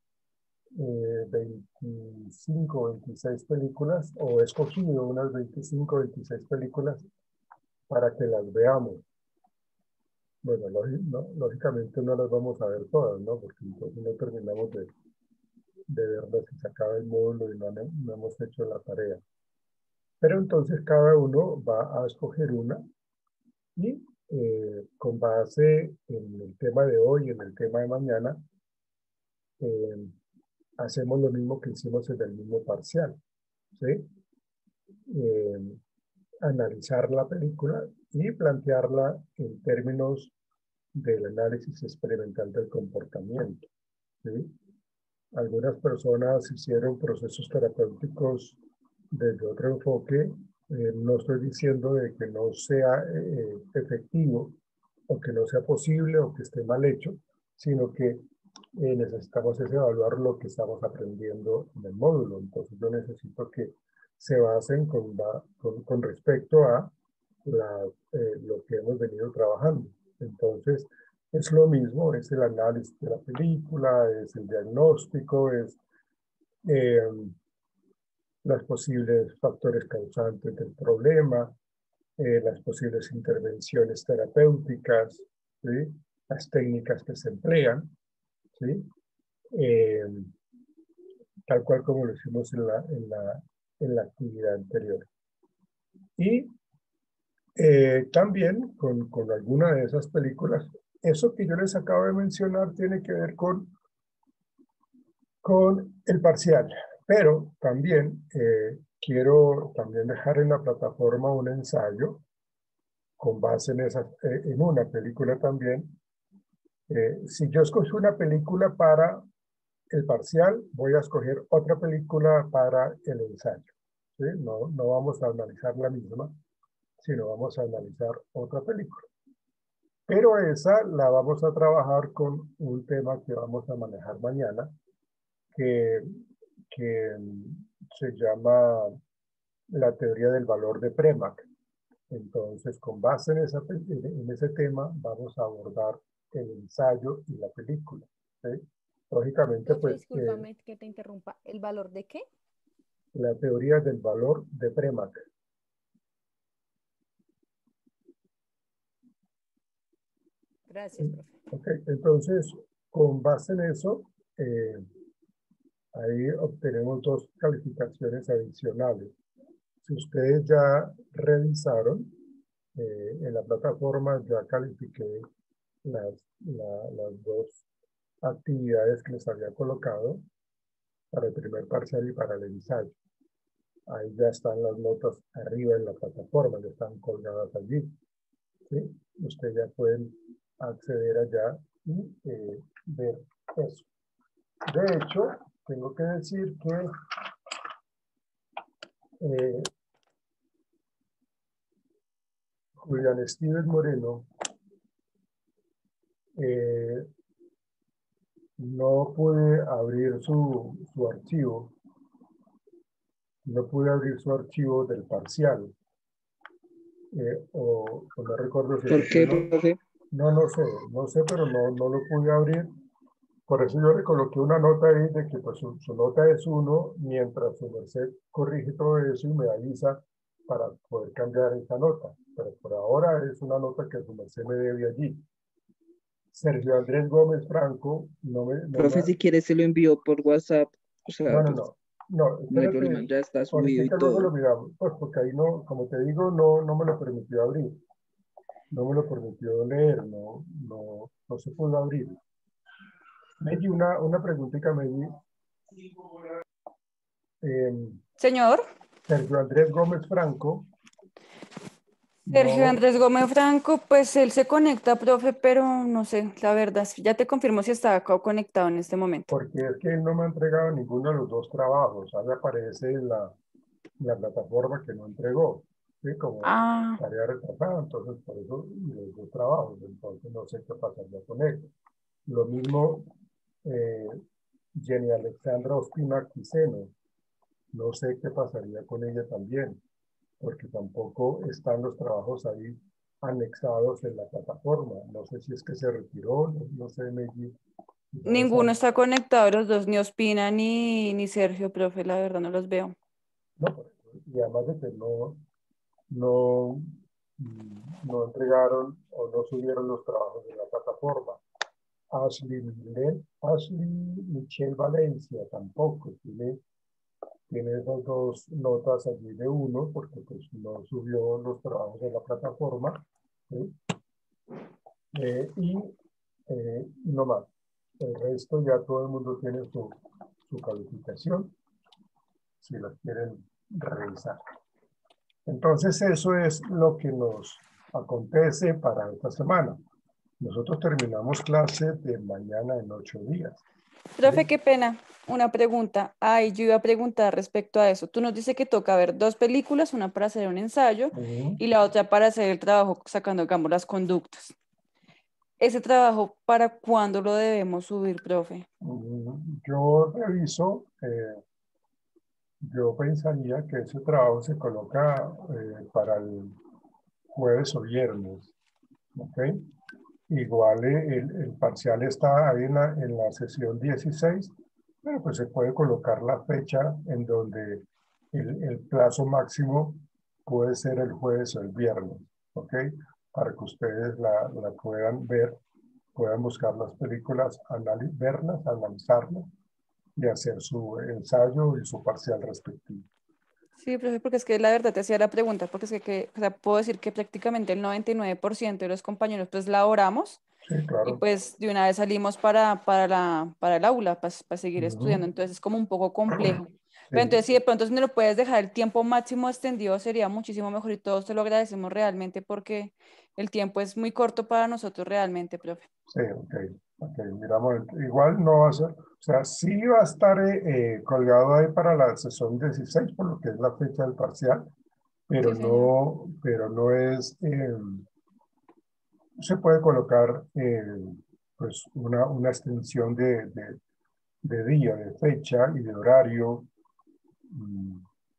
eh, 25, 26 películas, o he escogido unas 25, 26 películas para que las veamos. Bueno, lógicamente no las vamos a ver todas, ¿no? Porque entonces no terminamos de, de verdad si se acaba el módulo y no, no hemos hecho la tarea. Pero entonces cada uno va a escoger una y eh, con base en el tema de hoy, en el tema de mañana, eh, hacemos lo mismo que hicimos en el mismo parcial. ¿sí? Eh, analizar la película y plantearla en términos del análisis experimental del comportamiento. ¿sí? Algunas personas hicieron procesos terapéuticos desde otro enfoque. Eh, no estoy diciendo de que no sea eh, efectivo o que no sea posible o que esté mal hecho, sino que eh, necesitamos es evaluar lo que estamos aprendiendo en el módulo. Entonces yo necesito que se basen con, con, con respecto a la, lo que hemos venido trabajando. Entonces, es lo mismo, es el análisis de la película, es el diagnóstico, es eh, los posibles factores causantes del problema, eh, las posibles intervenciones terapéuticas, las técnicas que se emplean, ¿sí? Eh, tal cual como lo hicimos en la, en la, en la actividad anterior. Y también con, con alguna de esas películas eso que yo les acabo de mencionar tiene que ver con, con el parcial, pero también eh, quiero también dejar en la plataforma un ensayo con base en, esa, eh, en una película también. Eh, si yo escojo una película para el parcial, voy a escoger otra película para el ensayo. No, no vamos a analizar la misma, sino vamos a analizar otra película. Pero esa la vamos a trabajar con un tema que vamos a manejar mañana, que, que se llama la teoría del valor de Premack. Entonces, con base en, esa, en ese tema, vamos a abordar el ensayo y la película. Lógicamente, pues... Discúlpame que te interrumpa. ¿El valor de qué? La teoría del valor de Premack. Gracias, profe. Ok, entonces, con base en eso, eh, ahí obtenemos dos calificaciones adicionales. Si ustedes ya revisaron, eh, en la plataforma ya califiqué las, las dos actividades que les había colocado para el primer parcial y para el ensayo. Ahí ya están las notas arriba en la plataforma, ya están colgadas allí. ¿sí? Ustedes ya pueden acceder allá y eh, ver eso. De hecho, tengo que decir que eh, Julián Stevens Moreno eh, no pude abrir su, su archivo, no pude abrir su archivo del parcial. o, no recuerdo si... ¿Por qué, no, no sé, no sé, pero no, no lo pude abrir. Por eso yo le coloqué una nota ahí de que pues, su, nota es uno, mientras su merced corrige todo eso y me avisa para poder cambiar esa nota. Pero por ahora es una nota que su merced me debe allí. Sergio Andrés Gómez Franco, no me... Profe, si quiere se lo envió por WhatsApp. O sea, no, no, no. No, no hay problema, ya está subido y todo. Lo miramos, pues porque ahí no, como te digo, no, no me lo permitió abrir no me lo permitió leer, no, no, no se pudo abrir. Meggy, una, una preguntita, Meggy. Eh, Señor. Sergio Andrés Gómez Franco. Sergio Andrés Gómez Franco, pues él se conecta, profe, pero no sé, la verdad, ya te confirmo si está acá conectado en este momento. Porque es que él no me ha entregado ninguno de los dos trabajos, ahí aparece la, la plataforma que no entregó como ah. tarea retrasada, entonces por eso los dos trabajos, entonces no sé qué pasaría con él. Lo mismo eh, Jenny Alexandra Ospina Quiseno, no sé qué pasaría con ella también, porque tampoco están los trabajos ahí anexados en la plataforma. No sé si es que se retiró, no, sé, Ninguno está conectado, los dos, ni Ospina ni, ni Sergio, profe, la verdad no los veo. No, y además de que no, no, mm, no entregaron o no subieron los trabajos de la plataforma. Ashley, Ashley Michelle Valencia tampoco tiene, tiene dos dos notas allí de uno, porque pues no subió los trabajos de la plataforma. ¿sí? Eh, y eh, no más. El resto ya todo el mundo tiene su, su calificación, si las quieren revisar. Entonces eso es lo que nos acontece para esta semana. Nosotros terminamos clase de mañana en ocho días. Profe, qué pena. Una pregunta. Ay, yo iba a preguntar respecto a eso. Tú nos dices que toca ver dos películas, una para hacer un ensayo y la otra para hacer el trabajo sacando, digamos, las conductas. Ese trabajo, ¿para cuándo lo debemos subir, profe? Yo reviso, eh, yo pensaría que ese trabajo se coloca eh, para el jueves o viernes. ¿ok? Igual eh, el, el parcial está ahí en la, en la sesión 16, pero pues se puede colocar la fecha en donde el, el plazo máximo puede ser el jueves o el viernes, ¿ok? Para que ustedes la, la puedan ver, puedan buscar las películas, verlas, analizarlas y hacer su ensayo y su parcial respectivo. Sí, profe, porque es que la verdad te hacía la pregunta, porque es que, que, o sea, puedo decir que prácticamente el 99% de los compañeros pues laboramos Sí, y claro. pues de una vez salimos para, para, la, para el aula, para, para seguir Ujú. estudiando, entonces es como un poco complejo. Sí. Pero entonces si de pronto si me lo puedes dejar el tiempo máximo extendido sería muchísimo mejor y todos te lo agradecemos realmente porque el tiempo es muy corto para nosotros realmente, profe. Sí, ok. Ok, miramos. Igual no va a ser, o sea, sí va a estar eh, eh, colgado ahí para la sesión 16, por lo que es la fecha del parcial, pero Sí, no, pero no es, eh, se puede colocar eh, pues una, una extensión de, de, de día, de fecha y de horario, mm,